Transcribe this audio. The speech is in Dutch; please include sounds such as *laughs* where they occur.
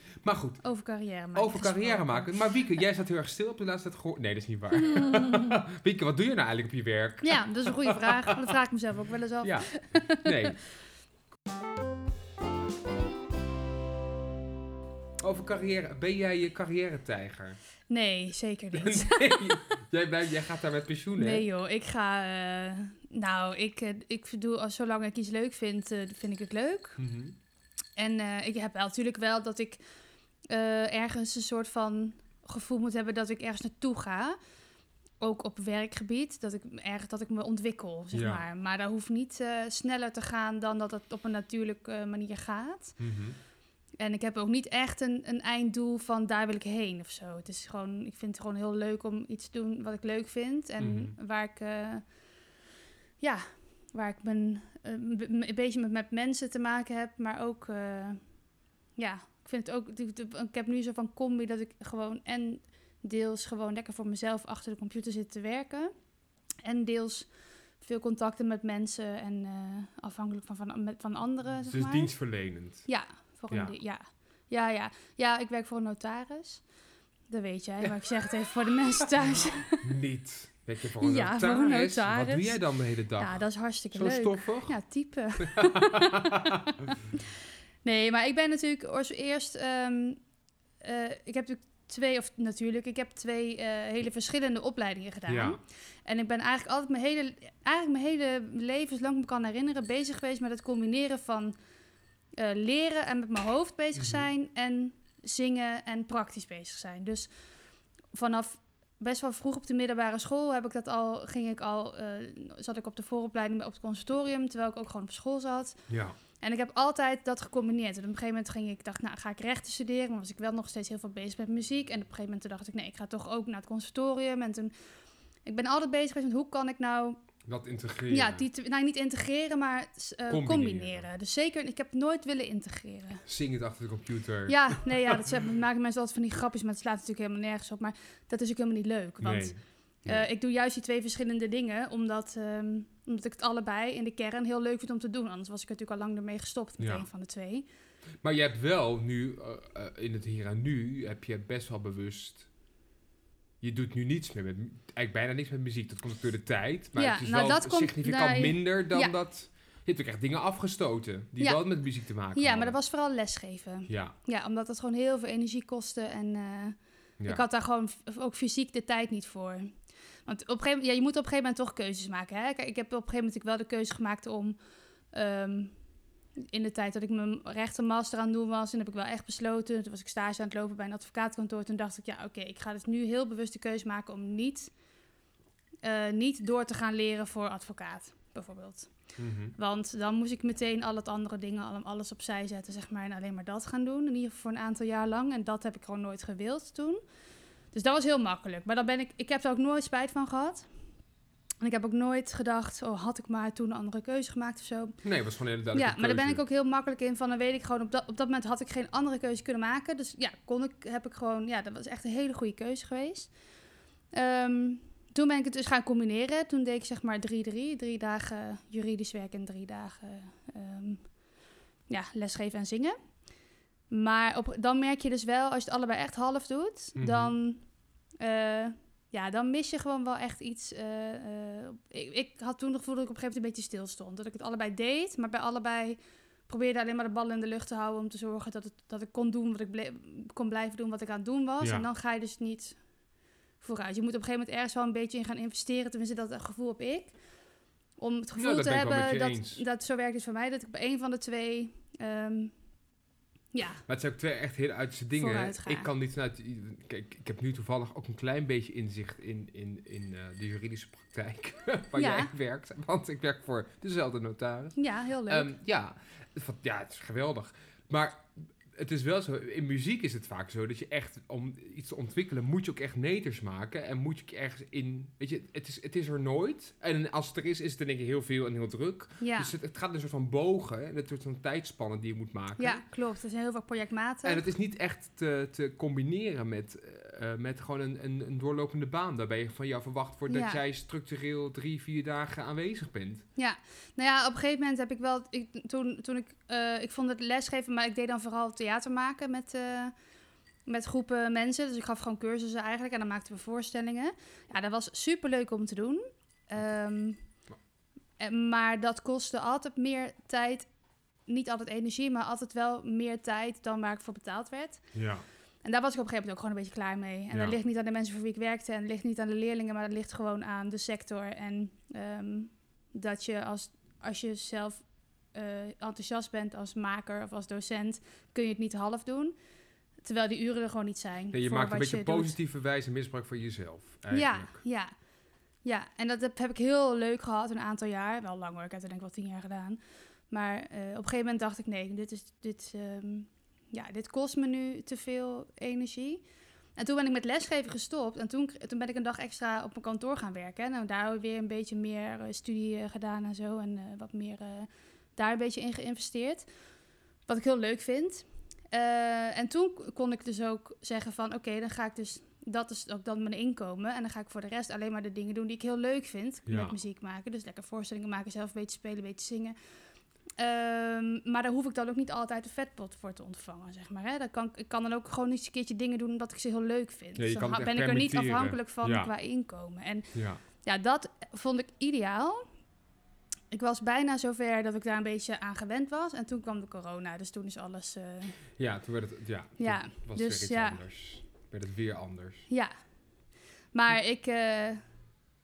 Maar goed, over carrière maken. Over carrière maken. Maar Wieke, jij staat heel erg stil op de laatste tijd. gehoor- Nee, dat is niet waar. *laughs* Wieke, wat doe je nou eigenlijk op je werk? Ja, dat is een goede vraag. Dat vraag ik mezelf ook wel eens af. Ja. Nee. Over carrière. Ben jij je *laughs* carrière-tijger? Nee, zeker niet. Nee. jij, blijft, jij gaat daar met pensioen, hè? *laughs* Nee joh, ik ga... eh, nou, ik, eh, ik doe als zolang ik iets leuk vind, eh, vind ik het leuk. Mhm. En eh, ik heb wel natuurlijk wel dat ik eh, ergens een soort van gevoel moet hebben dat ik ergens naartoe ga. Ook op werkgebied, dat ik, erg, dat ik me ontwikkel, zeg Ja. maar. Maar dat hoeft niet eh, sneller te gaan dan dat het op een natuurlijke eh, manier gaat. Mhm. En ik heb ook niet echt een, een einddoel van daar wil ik heen of zo. Het is gewoon, ik vind het gewoon heel leuk om iets te doen wat ik leuk vind. En Mhm. waar ik, eh, ja, waar ik ben, een beetje met, met mensen te maken heb. Maar ook, eh, ja, ik vind het ook, ik- ik ik heb nu zo van combi dat ik gewoon en deels gewoon lekker voor mezelf achter de computer zit te werken. En deels veel contacten met mensen en eh, afhankelijk van, van, met- van anderen, zeg Dus maar. dienstverlenend. Ja, voor een Ja. die- ja. ja, ja. Ja, ik werk voor een notaris. Dat weet jij, maar ik zeg het even voor de mensen thuis. niet. Weet je, voor een Hmm. Ja, voor notaris. een Wat notaris. doe jij dan de hele dag? Ja, dat is hartstikke Zo leuk. stoffig? Ja, *laughs* type. *laughs* nee, maar ik ben natuurlijk als eerst... ehm, eh, ik heb natuurlijk twee, of natuurlijk, ik heb twee eh, hele verschillende opleidingen gedaan. Ja. En ik ben eigenlijk altijd mijn hele, eigenlijk mijn hele leven, zolang ik me kan herinneren, bezig geweest met het combineren van eh, leren en met mijn hoofd bezig Mhm. zijn en zingen en praktisch bezig zijn. Dus vanaf best wel vroeg op de middelbare school heb ik dat al, ging ik al, eh, zat ik op de vooropleiding op het conservatorium, terwijl ik ook gewoon op school zat. ja. En ik heb altijd dat gecombineerd. En op een gegeven moment ging ik, dacht, nou ga ik rechten studeren. Maar was ik wel nog steeds heel veel bezig met muziek. En op een gegeven moment toen dacht ik, nee, ik ga toch ook naar het conservatorium. En toen, ik ben altijd bezig geweest met hoe kan ik nou, Dat integreren. ja, die, te- nou niet integreren, maar eh, combineren. Combineren. Dus zeker, ik heb het nooit willen integreren. Zingend achter de computer. Ja, nee, ja, dat zeggen- maken mensen altijd van die grapjes, maar het slaat natuurlijk helemaal nergens op. Maar dat is ook helemaal niet leuk. Want Nee. eh, ik doe juist die twee verschillende dingen, omdat, ehm, omdat ik het allebei in de kern heel leuk vind om te doen. Anders was ik er natuurlijk al lang ermee gestopt met Ja. een van de twee. Maar je hebt wel nu, eh, eh, in het hier en nu, heb je best wel bewust... Je doet nu niets meer met, mu- eigenlijk bijna niks met muziek. Dat komt ook door de tijd. Maar Ja, het is nou, wel dat komt- significant nee. minder dan Ja. dat... Je hebt ook echt dingen afgestoten die Ja. wel met muziek te Ja, maken maar hadden. dat was vooral lesgeven. Ja, Ja, omdat dat gewoon heel veel energie kostte en eh, ja. ik had daar gewoon f- ook fysiek de tijd niet voor. Want op een gegeven moment, ja, je moet op een gegeven moment toch keuzes maken. Hè? Kijk, ik heb op een gegeven moment natuurlijk wel de keuze gemaakt om ehm, in de tijd dat ik mijn rechtenmaster aan het doen was, en heb ik wel echt besloten. Toen was ik stage aan het lopen bij een advocaatkantoor. Toen dacht ik, ja, oké, ik ga dus nu heel bewust de keuze maken om niet, eh, niet door te gaan leren voor advocaat, bijvoorbeeld. Mhm. Want dan moest ik meteen al het andere dingen, al- alles opzij zetten, zeg maar. En alleen maar dat gaan doen. In ieder geval voor een aantal jaar lang. En dat heb ik gewoon nooit gewild toen. Dus dat was heel makkelijk. Maar dan ben ik, ik heb er ook nooit spijt van gehad. En ik heb ook nooit gedacht, oh, had ik maar toen een andere keuze gemaakt of zo. Nee, het was gewoon een hele ja, duidelijke maar daar ben ik keuze. ook heel makkelijk in van. Dan weet ik gewoon, op dat, op dat moment had ik geen andere keuze kunnen maken. Dus ja, kon ik, heb ik gewoon, ja, dat was echt een hele goede keuze geweest. Ehm, toen ben ik het dus gaan combineren. Toen deed ik zeg maar 3-3. Drie dagen juridisch werk en drie dagen ehm, ja, lesgeven en zingen. Maar op, dan merk je dus wel, als je het allebei echt half doet, Mhm. dan, eh, ja, dan mis je gewoon wel echt iets. eh, eh, ik, ik had toen het gevoel dat ik op een gegeven moment een beetje stil stond. Dat ik het allebei deed, maar bij allebei probeerde alleen maar de ballen in de lucht te houden om te zorgen dat, het, dat ik kon doen wat ik ble- kon blijven doen wat ik aan het doen was. Ja. En dan ga je dus niet vooruit. Je moet op een gegeven moment ergens wel een beetje in gaan investeren. Tenminste, dat gevoel heb ik. Om het gevoel dat te ben ik wel met hebben je dat, eens. dat zo werkt het voor mij. Dat ik bij een van de twee ehm, Ja, Maar het zijn ook twee echt hele uiterste dingen. hè. Vooruitgaan. Ik kan niet vanuit. Kijk, ik heb nu toevallig ook een klein beetje inzicht in, in, in eh, de juridische praktijk *laughs* waar Ja. jij werkt. Want ik werk voor dezelfde notaris. ja heel leuk. Ehm, ja. Van- ja, het is geweldig. Maar het is wel zo, in muziek is het vaak zo dat je echt, om iets te ontwikkelen, moet je ook echt meters maken. En moet je ook ergens in, weet je, het is, het is er nooit. En als het er is, is het in één keer heel veel en heel druk. ja. Dus het, het gaat in een soort van bogen, en het soort van tijdspannen die je moet maken. ja, klopt. Er zijn heel veel projectmatig. En het is niet echt te, te combineren met, eh, eh, met gewoon een, een, een doorlopende baan. Daarbij je van jou verwacht wordt Ja. dat jij structureel drie, vier dagen aanwezig bent. Nou ja, op een gegeven moment heb ik wel... Ik, toen, toen ik, eh, ik vond het lesgeven, maar ik deed dan vooral theater maken met, eh, met groepen mensen. Dus ik gaf gewoon cursussen eigenlijk en dan maakten we voorstellingen. Ja, dat was superleuk om te doen. Ehm, en- maar dat kostte altijd meer tijd. Niet altijd energie, maar altijd wel meer tijd dan waar ik voor betaald werd. Ja. En daar was ik op een gegeven moment ook gewoon een beetje klaar mee. En Ja. dat ligt niet aan de mensen voor wie ik werkte. En dat ligt niet aan de leerlingen, maar dat ligt gewoon aan de sector. En ehm, dat je als, als je zelf eh, enthousiast bent als maker of als docent, kun je het niet half doen. Terwijl die uren er gewoon niet zijn. Nee, je voor maakt een wat beetje doet. positieve wijze misbruik van jezelf. Ja, Eigenlijk. ja. Ja, en dat heb, heb ik heel leuk gehad een aantal jaar. Wel lang hoor, ik heb het denk ik wel tien jaar gedaan. Maar eh, op een gegeven moment dacht ik, nee, dit, is, dit, ehm, ja, dit kost me nu te veel energie. En toen ben ik met lesgeven gestopt. En toen, toen ben ik een dag extra op mijn kantoor gaan werken. Nou, daar heb ik weer een beetje meer eh, studie eh, gedaan en zo. En eh, wat meer eh, daar een beetje in geïnvesteerd. Wat ik heel leuk vind. Eh, en toen k- kon ik dus ook zeggen van... oké, dan ga ik dus... dat is ook dan mijn inkomen. En dan ga ik voor de rest alleen maar de dingen doen die ik heel leuk vind. Ja. Met muziek maken. Dus lekker voorstellingen maken, zelf een beetje spelen, een beetje zingen. Ehm, maar daar hoef ik dan ook niet altijd de vetpot voor te ontvangen, zeg maar. Hè? Dan kan, ik- ik kan dan ook gewoon eens een keertje dingen doen omdat ik ze heel leuk vind. Ja, je dus dan kan het ha- echt ben ik er niet permitteren. afhankelijk van Ja. qua inkomen. En Ja. ja, dat vond ik ideaal. Ik was bijna zover dat ik daar een beetje aan gewend was. En toen kwam de corona, dus toen is alles... eh, Ja, toen werd het, ja, Ja, toen was dus het weer ja. iets anders. Werd het weer anders. ja. Maar ik, eh,